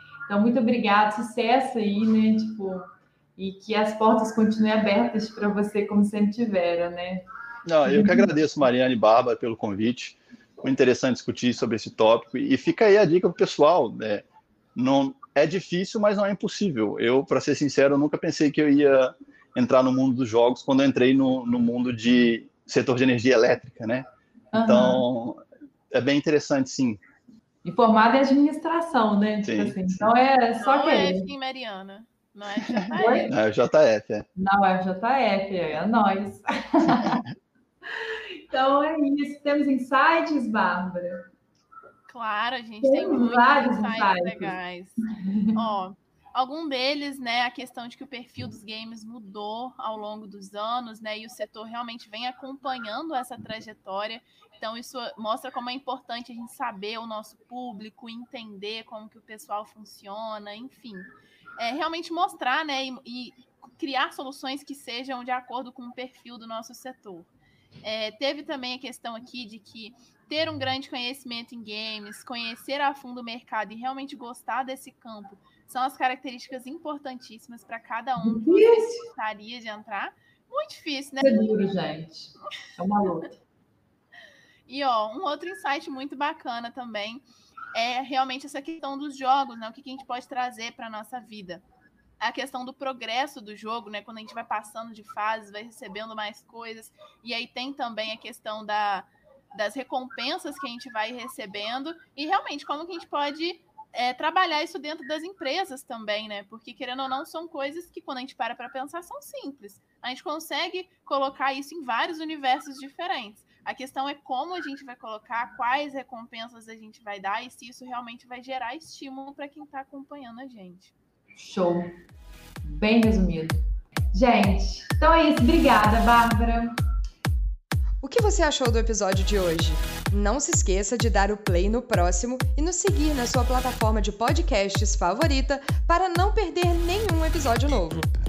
Então, muito obrigada, sucesso aí, né, tipo, e que as portas continuem abertas para você, como sempre tiveram, né. Não, eu que agradeço, Mariana e Bárbara, pelo convite. Muito interessante discutir sobre esse tópico. E fica aí a dica para o pessoal, né, não é difícil, mas não é impossível. Eu, para ser sincero, nunca pensei que eu ia entrar no mundo dos jogos quando eu entrei no, no mundo de setor de energia elétrica, né? Uhum. Então, é bem interessante, sim. E formada em administração, né? Tipo sim. Tipo assim. Então é só não que. É F, Mariana. Não é JF. É JF, é. Não, é JF, é nós. então é isso. Temos insights, Bárbara? Claro, a gente tem, tem muitos vários insights legais. Ó, algum deles, né, a questão de que o perfil dos games mudou ao longo dos anos, né, e o setor realmente vem acompanhando essa trajetória. Então isso mostra como é importante a gente saber o nosso público, entender como que o pessoal funciona, enfim, é realmente mostrar, né, e, e criar soluções que sejam de acordo com o perfil do nosso setor. É, teve também a questão aqui de que ter um grande conhecimento em games, conhecer a fundo o mercado e realmente gostar desse campo são as características importantíssimas para cada um que gostaria de entrar. Muito difícil, né? É duro, gente. É uma luta. e ó, um outro insight muito bacana também é realmente essa questão dos jogos, né? O que a gente pode trazer para a nossa vida. A questão do progresso do jogo, né? Quando a gente vai passando de fases, vai recebendo mais coisas. E aí tem também a questão da, das recompensas que a gente vai recebendo e realmente como que a gente pode é, trabalhar isso dentro das empresas também, né? Porque querendo ou não são coisas que quando a gente para para pensar são simples. A gente consegue colocar isso em vários universos diferentes. A questão é como a gente vai colocar, quais recompensas a gente vai dar e se isso realmente vai gerar estímulo para quem está acompanhando a gente. Show. Bem resumido. Gente, então é isso. Obrigada, Bárbara. O que você achou do episódio de hoje? Não se esqueça de dar o play no próximo e nos seguir na sua plataforma de podcasts favorita para não perder nenhum episódio novo.